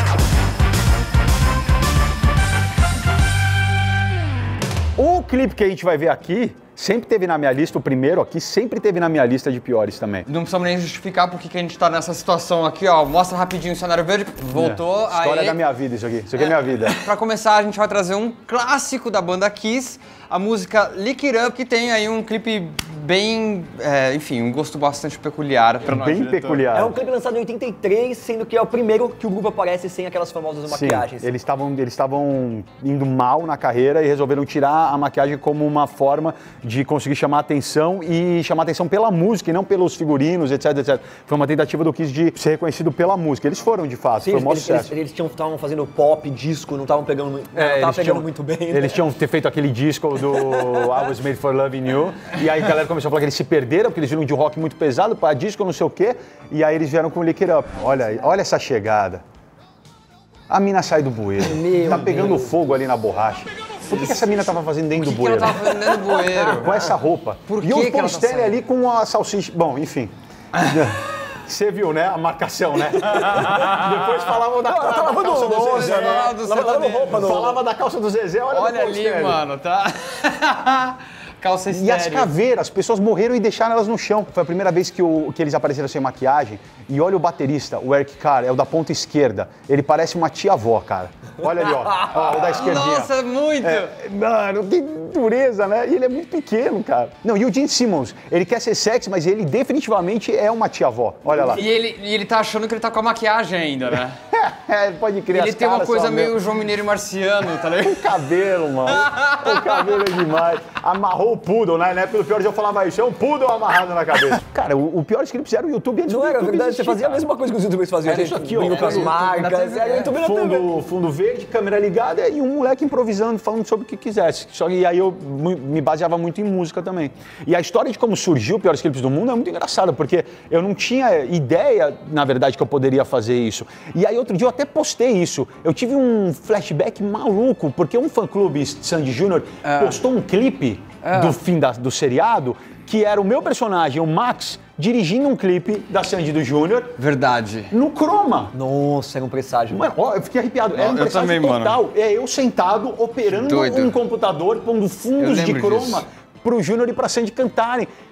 O clipe que a gente vai ver aqui sempre teve na minha lista, o primeiro aqui sempre teve na minha lista de piores também. Não precisamos nem justificar por que que a gente tá nessa situação aqui, ó. Mostra rapidinho o cenário verde. Voltou. É. História aí... da minha vida isso aqui. Isso aqui é, minha vida. Pra começar, a gente vai trazer um clássico da banda Kiss, a música Lick It Up, que tem aí um clipe bem, é, enfim, um gosto bastante peculiar pra nós. Bem diretor. peculiar. É um clipe lançado em 83, sendo que é o primeiro que o grupo aparece sem aquelas famosas Sim, maquiagens. eles estavam eles estavam indo mal na carreira e resolveram tirar a maquiagem como uma forma de conseguir chamar atenção e chamar atenção pela música e não pelos figurinos, etc, etc. Foi uma tentativa do Kiss de ser reconhecido pela música. Eles foram de fato, Sim, foi um eles, sucesso. eles tinham estavam fazendo pop, disco, não estavam pegando, É, pegando tinham- muito bem. né? Eles tinham ter feito aquele disco do I Was Made for Loving You. E aí a galera começou a falar que eles se perderam, porque eles viram de rock muito pesado para disco, não sei o quê. E aí eles vieram com o Lick It Up. Olha, olha essa chegada. A mina sai do bueiro. Meu tá pegando Deus. fogo ali na borracha. Por que, que essa mina tava fazendo dentro do que, que ela bueiro? tava fazendo dentro do bueiro? Com essa roupa. Por e o ela tá ali com a salsicha. Bom, enfim. Você viu, né? A marcação, né? Depois falavam da, ela tá da lavando calça do louça, Zezé. né? Lavando roupa. Falava da calça do Zezé, olha, do Olha ali, mano, tá? Calça E as estéreo. caveiras, as pessoas morreram e deixaram elas no chão. Foi a primeira vez que, o- que eles apareceram sem maquiagem. E olha o baterista, o Eric Carr, é o da ponta esquerda. Ele parece uma tia-avó, cara. Olha ali, ó. ó o da esquerdinha. Nossa, muito! É, mano, que dureza, né? E ele é muito pequeno, cara. Não, e o Gene Simmons, ele quer ser sexy, mas ele definitivamente é uma tia-avó. Olha lá. E ele, e ele tá achando que ele tá com a maquiagem ainda, né? É, pode crer. Ele tem uma coisa meio. João Mineiro e Marciano, tá ligado? O cabelo, mano. O cabelo é demais. Amarrou o poodle, né? Na época do pior eu falava isso. É um poodle amarrado na cabeça. Cara, o, o pior script era o YouTube antes Não do era YouTube verdade, você fazia a cara. mesma coisa que os youtubers faziam. Era isso aqui, ó. vindo com as Era o YouTube marcas, era na. Fundo, fundo verde, câmera ligada e um moleque improvisando, falando sobre o que quisesse. Só que aí eu me baseava muito em música também. E a história de como surgiu o Piores Clipes do Mundo é muito engraçada, porque eu não tinha ideia, na verdade, que eu poderia fazer isso. E aí outro dia eu até postei isso. Eu tive um flashback maluco, porque um fã-clube, Sandy Júnior, postou um clipe do fim da- do seriado que era o meu personagem, o Max, dirigindo um clipe da Sandy do Júnior Verdade. no Chroma. Nossa, era um presságio. Mano, ó, eu fiquei arrepiado. É Não, um eu presságio também, mano. total. É eu sentado, operando Doido. um computador, pondo fundos de croma disso. pro Júnior e pra Sandy cantarem.